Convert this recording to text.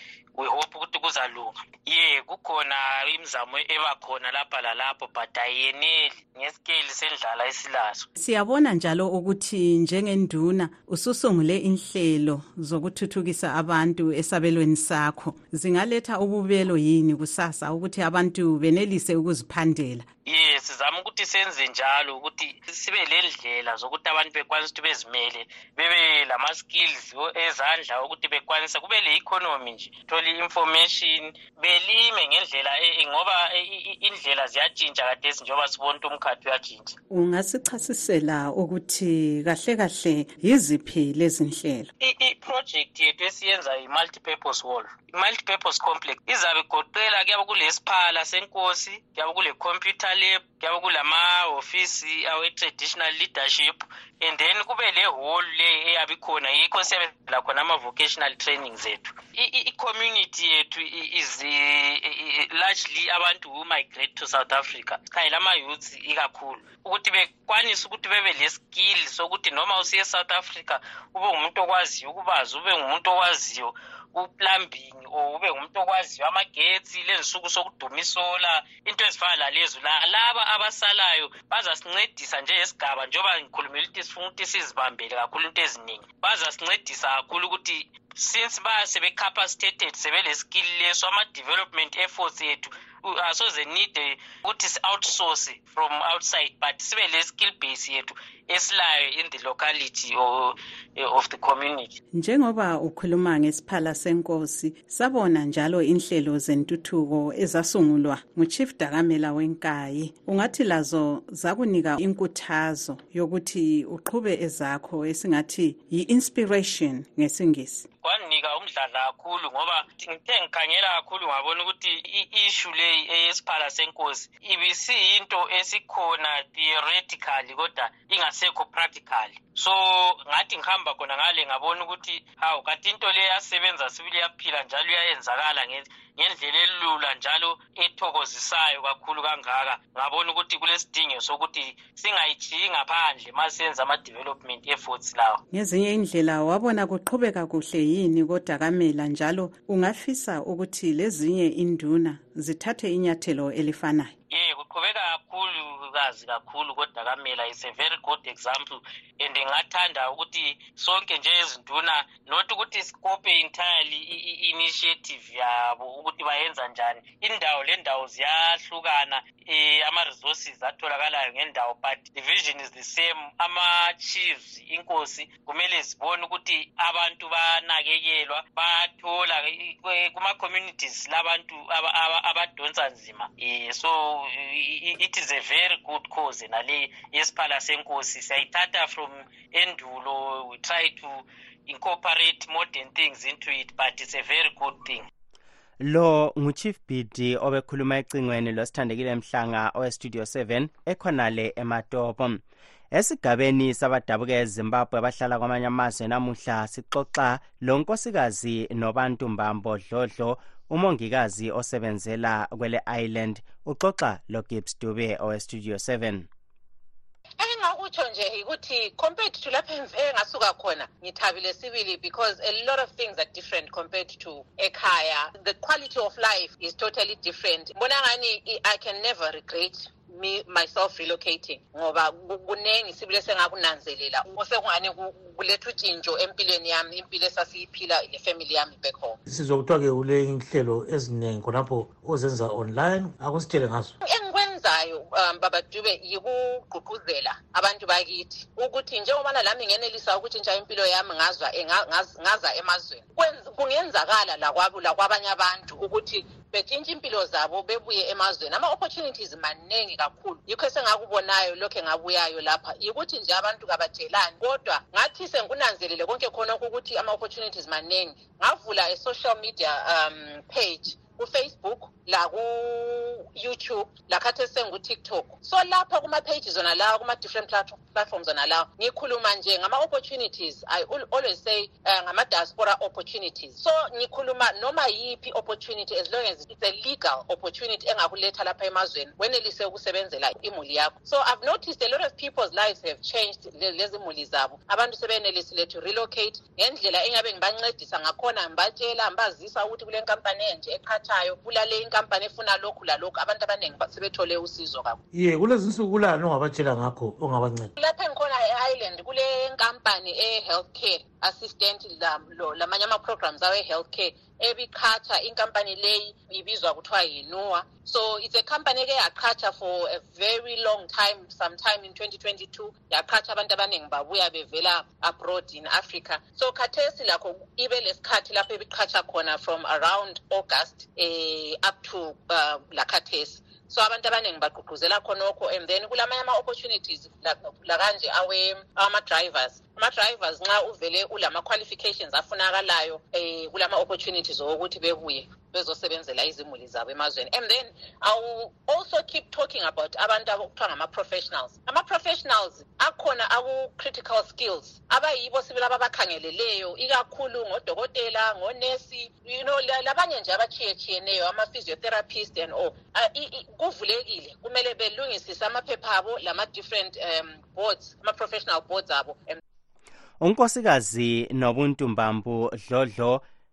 we hope ukuthi kuzalunga ye kukhona imizamo eba khona lapha lalapho but ayeneli ngesikeli sendlala esilaso siyabona njalo ukuthi njengenduna ususungule inhlelo zokuthuthukisa abantu esabelweni sakho zingaletha ububelo yini kusasa ukuthi abantu benelise ukuziphandela ye sizama ukuthi senze njalo ukuthi sibe lendlela zokuthi abantu bekwanisa ukuthi bezimele bebe lama-skills ezandla ukuthi bekwanisa kube le-economy nje thole i-information belime ngendlela e, e, ngoba e, indlela ziyatshintsha kadesi njengoba sibona ukuthi umkhathi uyatshintsha ungasichasisela ukuthi kahle kahle yiziphi lezi nhlelo iproject yethu esiyenza yi-multipurpose wall i-multipurpose complex izabe igoqela kuyabe kulesiphala senkosi kuyabe kule-computer lab kuyabe kulamahofisi awe-traditional leadership and then kube le-hall le eyabe ikhona yikho sisebenzela khona ama-vocational training zethu i-community yethu is largely abantu who migrate to south africa cha yilama-youth ikakhulu ukuthi bekwanise ukuthi bebe le-skill sokuthi noma usiye e-south africa ube ngumuntu okwaziyo ukubazi ube ngumuntu okwaziyo uplumbing or ube ngumuntu okwaziyo amagetsi lensuku sokuduma isola into ezifana lalezo lalaba abasalayo bazasincedisa njengesigaba njengoba ngikhulumela ukuthi sifuna ukuthi sizibambele kakhulu into eziningi bazasincedisa kakhulu ukuthi since ba sebecapacitated sebeleskill leso ama-development efforts ethu asoze need ukuthi si-outsource from outside but sibe le-skill base yethu esilayo in the locality or, eh, of the community njengoba ukhuluma ngesiphala senkosi sabona njalo inhlelo zentuthuko ezasungulwa nguchief dakamela wenkayi ungathi lazo zakunika inkuthazo yokuthi uqhube ezakho esingathi yi-inspiration ngesingisi kwanginika umdladla kakhulu ngoba ngithe ngikhangela kakhulu ngabona ukuthi i-ishu leyi eyesiphala senkosi ibisiyinto esikhona theoretically kodwa ingasekho practically so ngathi ngihamba khona ngale ngabona ukuthi hawu kathi into le yasebenza sibili yaphila njalo iyayenzakala ngendlela elula njalo ethokozisayo kakhulu kangaka ngabona ukuthi kulesidingo sokuthi singayijiyi ngaphandle ma senza ama-development efforts lawa ngezinye indlela wabona kuqhubeka kuhle yini kodakamela njalo ungafisa ukuthi lezinye induna zithathe inyathelo elifanayo ye yeah, kuqhubeka kakhulu kazi kakhulu kodakamela is a very good example and ngathanda ukuthi sonke nje ezinduna not ukuthi sikope entirely i-initiative yabo ukuthi bayenza njani indawo le ndawo ziyahlukana um ama-resources atholakalayo ngendawo but the vision is the same ama-chiefs inkosi kumele zibone ukuthi abantu banakekelwa bathola kuma-communities labantu abadonsa nzima um so it is a very good cause nale yesiphala senkosi siyayithatha from endulo we try to incorporate modern things into it but it's a very good thing lo nguchief bidi obekhuluma ecingweni losithandekile mhlanga owestudio 7 ekhonale ematopo esigabeni sabadabuka ezimbabwe abahlala kwamanye amazwe namuhla sixoxa lo nkosikazi nobantu mbambo dlodlo umongikazi osebenzela kwele island uxoxa logibbs dube owestudio 7 engingakutsho nje yikuthi compared to lapho engasuka khona ngithabile sibili because a lot of things are different compared to ekhaya the quality of life is totally different mbona ngani i can never regret me myself relocating ngoba kuningi sibile sengakunanzelela osekungani kuletha utshintsho empilweni yami impilo esasiyiphila nefamily yami back home sizwa kuthiwa-ke kule inhlelo eziningi khonapho ozenza online akusitshele ngazo engikwenzayo um, baba dube yikugqugquzela abantu bakithi ukuthi njengobana lami ngenelisa ukutshintsha impilo yami ngazwa ngaza emazweni kungenzakala lakwabanye abantu ukuthi betshintshe impilo zabo bebuye emazweni ama-opportunities maningi kakhulu yikho esengakubonayo lokhu engabuyayo lapha yikuthi nje abantu kabatshelani kodwa ngathi sengikunanzelele konke khonokho ukuthi ama-opportunities maningi ngavula a social media um, page kufacebook laku-youtube lakhathi esengu-tiktok so lapha kuma-page zona lawa kuma-different platform zona lawa ngikhuluma nje ngama-opportunities i always say uh, ngama-diaspora opportunities so ngikhuluma noma yiphi opportunity as long as it's a legal opportunity engakuletha lapha emazweni wenelise ukusebenzela imuli yakho so i've noticed a lot of people's lives have changed lezi muli zabo abantu sebenelisile to relocate ngendlela engabe ngibancedisa ngakhona ngibatshela ngibazisa ukuthi kule nkampani enje eqhatshayo kulale inkampani efuna lokhu lalokhu abantu abaningi sebethole usizo kakhulu ye kulezi nsuku kulani ongabatshela ngakho ongabanceda lapha engikhona e-ireland kule nkampani e-health care assistant lamanye ama-programs awe-health care ebiqhatsha inkampani leyi ibizwa kuthiwa yinoa so it's a company eke yaqhatsha for a very long time sometime in 2022 yaqhatsha abantu abaningi babuya bevela abroad in africa so khathesi lakho ibe lesikhathi lapho ebiqhatsha khona from around august um up to uh, lakhathesi so abantu abaningi bagqugquzela khonokho and then kulamanye ama-opportunities lakanje awama-drivers ama-drivers nxa uvele ulama-qualifications afunakalayo um kulama-opportunities owokuthi bebuye bezosebenzela izimuli zabo emazweni and then i will also keep talking about abantu abokuthiwa ngama-professionals ama-professionals akhona aku-critical skills abayibo sibila ababakhangeleleyo ikakhulu ngodokotela ngonesi you know labanye nje abatshiyetshiyeneyo ama-physiotherapist and all kuvulekile kumele belungisise amaphepha abo lama-different um boards ama-professional boards abo unkosikazi nobuntu mbambu dlodlo